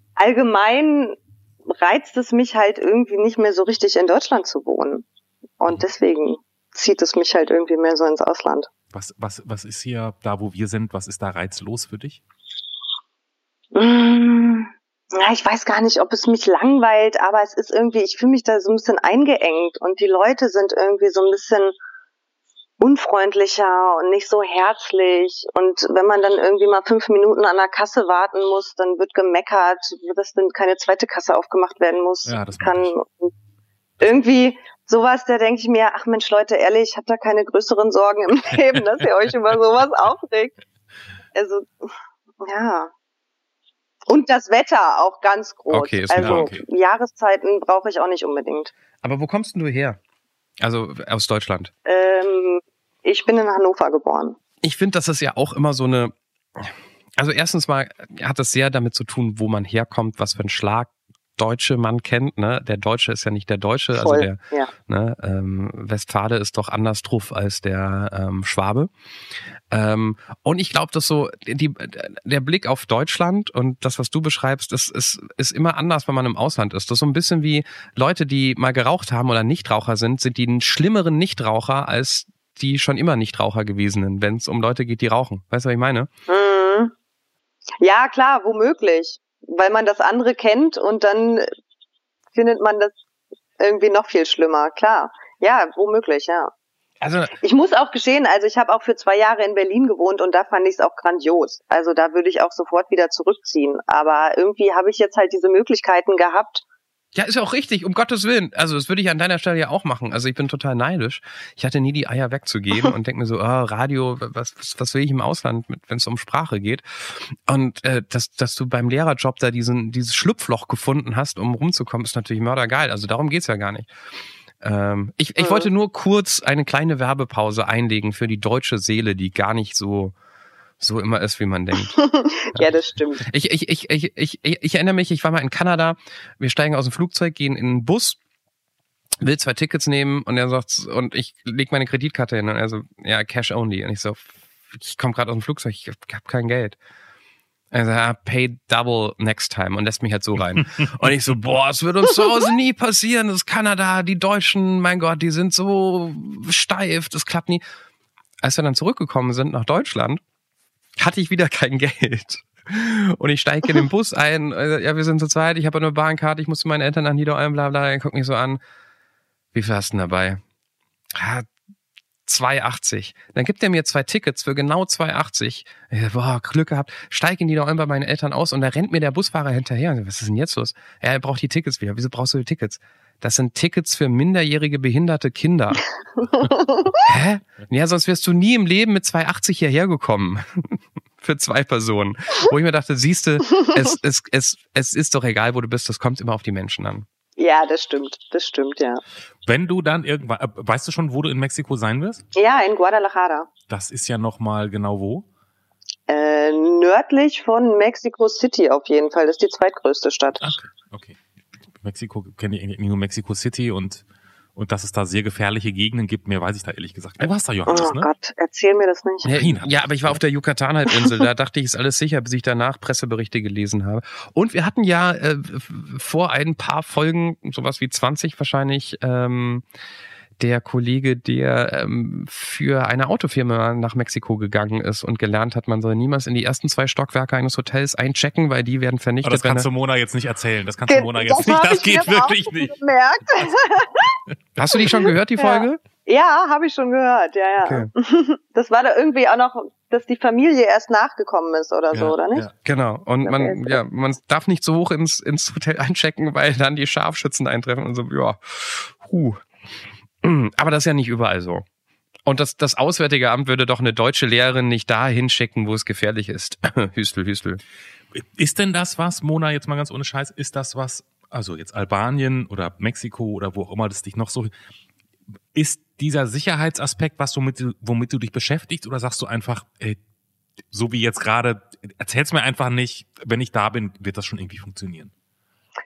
Allgemein reizt es mich halt irgendwie nicht mehr so richtig in Deutschland zu wohnen. Und deswegen zieht es mich halt irgendwie mehr so ins Ausland. Was, was, was ist hier da, wo wir sind, was ist da reizlos für dich? Mmh, ja, ich weiß gar nicht, ob es mich langweilt, aber es ist irgendwie, ich fühle mich da so ein bisschen eingeengt und die Leute sind irgendwie so ein bisschen unfreundlicher und nicht so herzlich. Und wenn man dann irgendwie mal fünf Minuten an der Kasse warten muss, dann wird gemeckert, dass dann keine zweite Kasse aufgemacht werden muss. Ja, das kann irgendwie sowas, da denke ich mir, ach Mensch, Leute, ehrlich, ich habe da keine größeren Sorgen im Leben, dass ihr euch über sowas aufregt. Also, ja. Und das Wetter auch ganz groß. Okay, ist also okay. Jahreszeiten brauche ich auch nicht unbedingt. Aber wo kommst denn du her? Also aus Deutschland. Ähm, ich bin in Hannover geboren. Ich finde, das ist ja auch immer so eine. Also erstens mal hat es sehr damit zu tun, wo man herkommt, was für ein Schlag Deutsche man kennt. Ne? Der Deutsche ist ja nicht der Deutsche, also Voll, der ja. ne, ähm, Westfale ist doch anders drauf als der ähm, Schwabe. Ähm, und ich glaube, dass so die, der Blick auf Deutschland und das, was du beschreibst, ist, ist, ist immer anders, wenn man im Ausland ist. Das ist so ein bisschen wie Leute, die mal geraucht haben oder Nichtraucher sind, sind die einen schlimmeren Nichtraucher als die schon immer Nichtraucher gewesenen, wenn es um Leute geht, die rauchen. Weißt du, was ich meine? Mhm. Ja, klar, womöglich. Weil man das andere kennt und dann findet man das irgendwie noch viel schlimmer. Klar. Ja, womöglich, ja. Also Ich muss auch gestehen, also ich habe auch für zwei Jahre in Berlin gewohnt und da fand ich es auch grandios. Also da würde ich auch sofort wieder zurückziehen. Aber irgendwie habe ich jetzt halt diese Möglichkeiten gehabt. Ja, ist ja auch richtig, um Gottes Willen. Also das würde ich an deiner Stelle ja auch machen. Also ich bin total neidisch. Ich hatte nie die Eier wegzugeben und denke mir so, ah, Radio, was, was, was will ich im Ausland, wenn es um Sprache geht? Und äh, dass, dass du beim Lehrerjob da diesen, dieses Schlupfloch gefunden hast, um rumzukommen, ist natürlich mördergeil. Also darum geht's ja gar nicht. Ähm, ich ich Mhm. wollte nur kurz eine kleine Werbepause einlegen für die deutsche Seele, die gar nicht so so immer ist, wie man denkt. ja, das stimmt. Ich, ich, ich, ich, ich, ich erinnere mich, ich war mal in Kanada, wir steigen aus dem Flugzeug, gehen in einen Bus, will zwei Tickets nehmen und er sagt, und ich leg meine Kreditkarte hin und er so, ja, Cash only. Und ich so, ich komme gerade aus dem Flugzeug, ich hab, kein Geld. Er so, ja, pay double next time und lässt mich halt so rein. und ich so, boah, es wird uns zu Hause nie passieren, das ist Kanada, die Deutschen, mein Gott, die sind so steif, das klappt nie. Als wir dann zurückgekommen sind nach Deutschland, hatte ich wieder kein Geld. Und ich steige in den Bus ein, äh, ja, wir sind zu zweit, ich habe eine Bahnkarte, ich musste meine Eltern nach Niederalm, bla bla, er guckt mich so an. Wie viel hast du denn dabei? Ja, 2,80. Dann gibt er mir zwei Tickets für genau 2,80. Ich so, Boah, Glück gehabt. Steig in Niederalm bei meinen Eltern aus und da rennt mir der Busfahrer hinterher. Was ist denn jetzt los? Ja, er braucht die Tickets wieder. Wieso brauchst du die Tickets? Das sind Tickets für minderjährige behinderte Kinder. Hä? Ja, sonst wärst du nie im Leben mit 2,80 hierher gekommen. Für zwei Personen. Wo ich mir dachte, siehste, es, es, es, es ist doch egal, wo du bist, das kommt immer auf die Menschen an. Ja, das stimmt. Das stimmt, ja. Wenn du dann irgendwann, äh, weißt du schon, wo du in Mexiko sein wirst? Ja, in Guadalajara. Das ist ja nochmal genau wo? Äh, nördlich von Mexico City auf jeden Fall. Das ist die zweitgrößte Stadt. Okay, okay. Mexiko kenne ich nur Mexico City und und dass es da sehr gefährliche Gegenden gibt, mehr weiß ich da ehrlich gesagt. Du warst da, Johannes, Oh ne? Gott, erzähl mir das nicht. Nein, Ja, aber ich war auf der Yucatan-Halbinsel, da dachte ich, ist alles sicher, bis ich danach Presseberichte gelesen habe. Und wir hatten ja äh, vor ein paar Folgen, sowas wie 20 wahrscheinlich, ähm, der Kollege, der ähm, für eine Autofirma nach Mexiko gegangen ist und gelernt hat, man soll niemals in die ersten zwei Stockwerke eines Hotels einchecken, weil die werden Aber vernichtet. das wenn kannst du Mona jetzt nicht erzählen. Das kannst du Mona jetzt nicht. Das ich mir geht aber auch wirklich nicht. Gemerkt. Hast du die schon gehört, die Ja. Folge? Ja, habe ich schon gehört. Ja, ja. Das war da irgendwie auch noch, dass die Familie erst nachgekommen ist oder so, oder nicht? Ja. Genau. Und Ja, man, okay. ja, man darf nicht so hoch ins, ins Hotel einchecken, weil dann die Scharfschützen eintreffen und so, ja, huh. Aber das ist ja nicht überall so. Und das, das Auswärtige Amt würde doch eine deutsche Lehrerin nicht dahin schicken, wo es gefährlich ist. Hüstel, Hüstel. Ist denn das was, Mona, jetzt mal ganz ohne Scheiß, ist das was, also jetzt Albanien oder Mexiko oder wo auch immer das dich noch so, ist dieser Sicherheitsaspekt was, womit du, womit du dich beschäftigst oder sagst du einfach, ey, so wie jetzt gerade, erzähl's mir einfach nicht, wenn ich da bin, wird das schon irgendwie funktionieren.